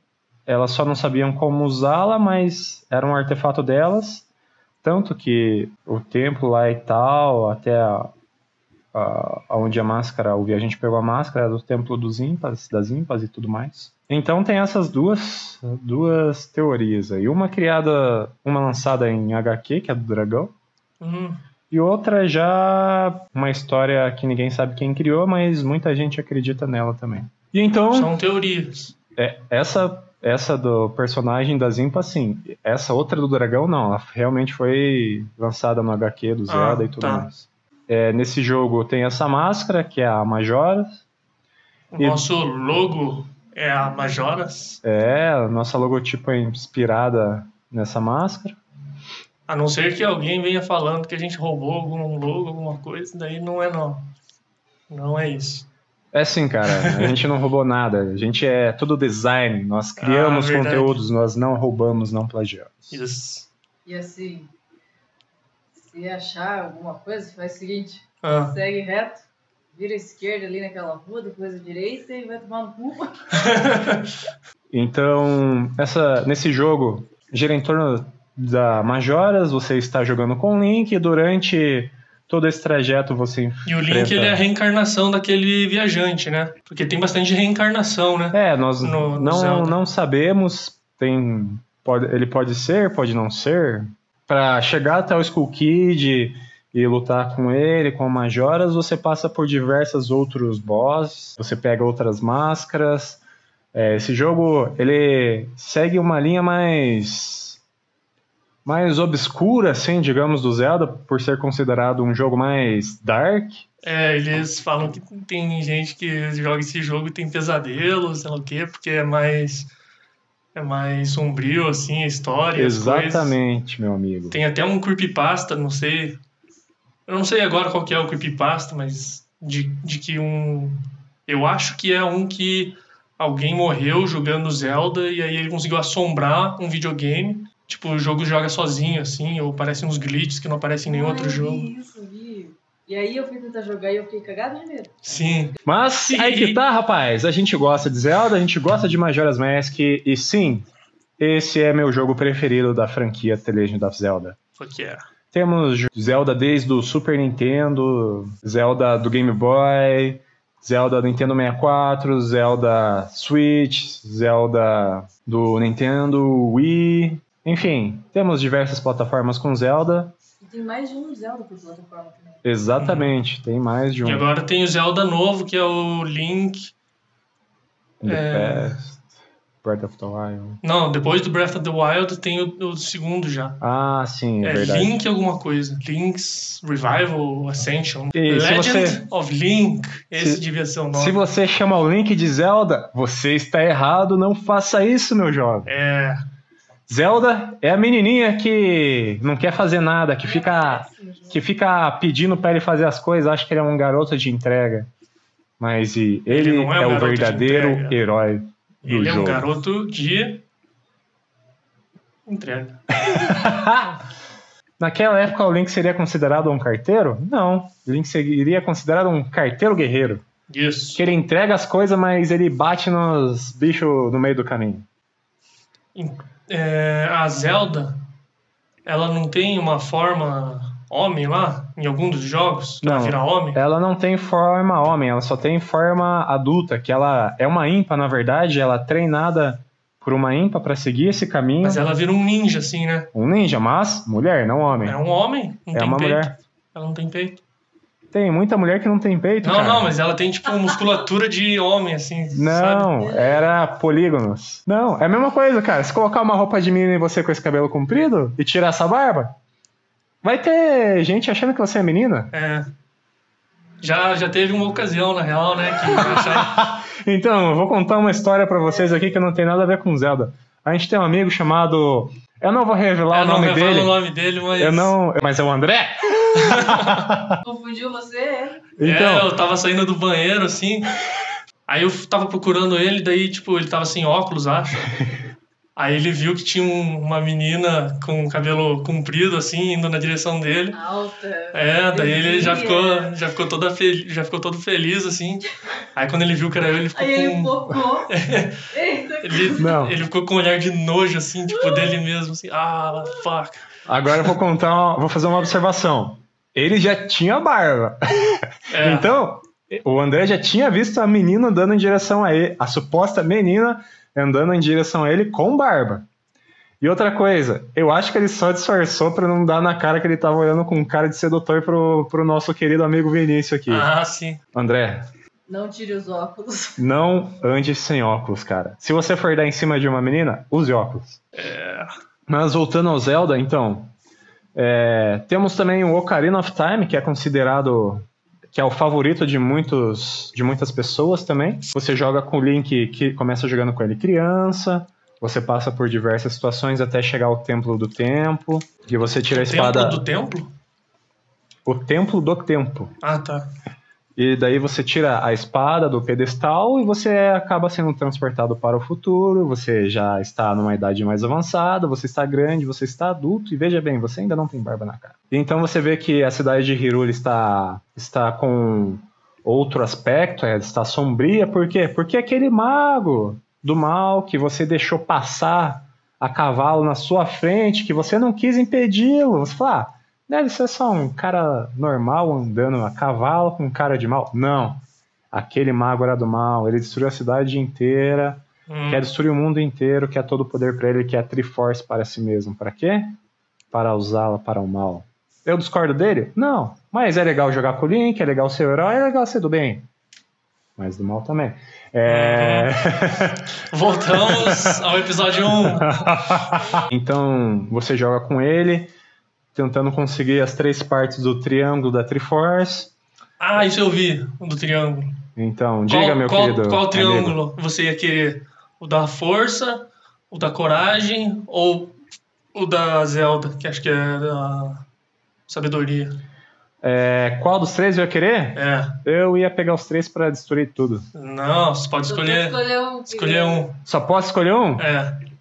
Elas só não sabiam como usá-la, mas era um artefato delas. Tanto que o templo lá e tal, até a, a, onde a máscara, o viajante pegou a máscara, era do templo dos ímpares, das ímpares e tudo mais. Então tem essas duas, duas teorias aí. Uma criada, uma lançada em HQ, que é do dragão, Hum, e outra já uma história que ninguém sabe quem criou, mas muita gente acredita nela também. E então, são teorias. é, essa essa do personagem das ímpas, sim. Essa outra do dragão, não. Ela realmente foi lançada no HQ do Ah, Zelda e tudo tá. mais. É, nesse jogo tem essa máscara, que é a Majora. O E- nosso logo é a Majoras. É, a nossa logotipo é inspirada nessa máscara. A não ser que alguém venha falando que a gente roubou algum logo, alguma coisa, daí não é não. Não é isso. É sim, cara. A gente não roubou nada. A gente é tudo design. Nós criamos Ah, verdade. conteúdos, nós não roubamos, não plagiamos. Isso. E assim, se achar alguma coisa, faz o seguinte: Ah, segue reto, vira à esquerda ali naquela rua, depois à direita e vai tomar no cu. Então, essa, nesse jogo, gira em torno da Majoras, você está jogando com o Link, e durante todo esse trajeto você... enf- e o Link Preta. ele é a reencarnação daquele viajante, né? Porque tem bastante reencarnação, né? É, nós No- no não, Zelda. não sabemos, tem, pode, ele pode ser, pode não ser. Para chegar até o Skull Kid e lutar com ele, com a Majoras, você passa por diversos outros bosses, você pega outras máscaras. É, esse jogo, ele segue uma linha mais mais obscura, assim, digamos, do Zelda, por ser considerado um jogo mais dark. É, eles falam que tem gente que joga esse jogo e tem pesadelo, sei lá o quê, porque é mais é mais sombrio assim a história, as coisas. Exatamente, meu amigo. Tem até um creepypasta, não sei. Eu não sei agora qual que é o creepypasta, mas de, de que um eu acho que é um que alguém morreu jogando Zelda e aí ele conseguiu assombrar um videogame. Tipo, o jogo joga sozinho, assim, ou parecem uns glitches que não aparecem em nenhum outro Ai, jogo. Isso, vi. E aí eu fui tentar jogar e eu fiquei cagado de medo. Sim. Mas Sim. aí que tá, rapaz. A gente gosta de Zelda, a gente gosta de Majora's Mask e sim, esse é meu jogo preferido da franquia The Legend of Zelda. Foi que é. Temos Zelda desde o Super Nintendo, Zelda do Game Boy, Zelda do Nintendo 64, Zelda Switch, Zelda do Nintendo Wii. Enfim, temos diversas plataformas com Zelda. E tem mais de um Zelda por plataforma também. Exatamente, tem mais de um. E agora tem o Zelda novo, que é o Link. The é. Past, Breath of the Wild. Não, depois do Breath of the Wild tem o, o segundo já. Ah, sim, é, É, verdade. Link alguma coisa. Link's Revival, Ascension. E se Legend você- of Link. Esse Se- devia ser o nome. Se você chama o Link de Zelda, você está errado, não faça isso, meu jovem. É, Zelda é a menininha que não quer fazer nada, que fica Ah, é Péssimo jogo. que fica pedindo pra ele fazer as coisas, acha que ele é um garoto de entrega. Mas e, ele, Ele não é um é, o garoto de verdadeiro entrega. herói do ele é um jogo. garoto de Entrega. Naquela época, o Link seria considerado um carteiro? Não. O Link seria considerado um carteiro guerreiro. Isso. Que ele entrega as coisas, mas ele bate nos bichos no meio do caminho. É, a Zelda, ela não tem uma forma homem lá, em algum dos jogos, que ela Não. É vira homem? Ela não tem forma homem, ela só tem forma adulta, que ela é uma ímpa, na verdade, ela é treinada por uma ímpa pra seguir esse caminho. Mas ela vira um ninja, assim, né? Um ninja, mas mulher, não homem. É um homem, não É tem uma peito. mulher. Ela não tem peito. Tem muita mulher que não tem peito, Não, cara. não, mas ela tem, tipo, musculatura de homem, assim, sabe? Não, era polígonos. Não, é a mesma coisa, cara. Se colocar uma roupa de menina em você com esse cabelo comprido e tirar essa barba, vai ter gente achando que você é menina. É. Já, já teve uma ocasião, na real, né? Que acharam- Então, eu vou contar uma história pra vocês aqui que não tem nada a ver com Zelda. A gente tem um amigo chamado. Eu não vou revelar eu o É, não nome revelo dele. o nome dele, mas. Eu não. Mas é o André? Confundiu você? É, Então. eu tava saindo do banheiro, assim. Aí eu tava procurando ele, daí, tipo, ele tava sem óculos, acho. Aí ele viu que tinha um- uma menina com cabelo comprido, assim, indo na direção dele. Alta. É, daí ele já Desvia. ficou, já ficou toda feliz, já ficou todo feliz, assim. Aí quando ele viu que era eu, ele ficou Aí ele com. focou. Eita, Ele, Não. ele ficou com um olhar de nojo, assim, tipo, dele mesmo, assim, ah, fuck. Agora eu vou contar. uma- Vou fazer uma observação. Ele já tinha barba. É, Então, o André já tinha visto a menina andando em direção a ele, a suposta menina andando em direção a ele com barba. E outra coisa, eu acho que ele só disfarçou pra não dar na cara que ele tava olhando com cara de sedutor pro, pro nosso querido amigo Vinícius aqui. ah, sim. André, Não tire os óculos. não ande sem óculos, cara. Se você for dar em cima de uma menina, use óculos. É. Mas voltando ao Zelda, então. é, temos também o Ocarina of Time, que é considerado. que é o favorito de, muitos, de muitas pessoas também. Você joga com o Link, que começa jogando com ele criança. Você passa por diversas situações até chegar ao Templo do Tempo. E você tira a espada. Templo do templo? O Templo do Tempo. Ah, tá. E daí você tira a espada do pedestal e você acaba sendo transportado para o futuro. Você já está numa idade mais avançada, você está grande, você está adulto e veja bem, você ainda não tem barba na cara. E então você vê que a cidade de Hyrule está está com outro aspecto, ela está sombria, por quê? Porque aquele mago do mal que você deixou passar a cavalo na sua frente, que você não quis impedi-lo, você fala, "Ah, Deve ser só um cara normal andando a cavalo com cara de mal. Não. Aquele mago era do mal. Ele destruiu a cidade inteira, Hum. quer destruir o mundo inteiro, quer todo o poder pra ele, quer a Triforce para si mesmo. Pra quê? Para usá-la para o mal. Eu discordo dele? Não. Mas é legal jogar com o Link, é legal ser herói, é legal ser do bem. Mas do mal também. É. Voltamos ao episódio 1. Então você joga com ele, tentando conseguir as três partes do triângulo da Triforce. Ah, isso eu vi, o do triângulo. Então, diga, qual, meu qual, querido. Qual amigo. triângulo você ia querer? O da força, o da coragem ou o da Zelda, que acho que é a sabedoria? É, qual dos três eu ia querer? É. Eu ia pegar os três pra destruir tudo. Não, você pode escolher, Escolher um. escolher um. Só posso escolher um? É.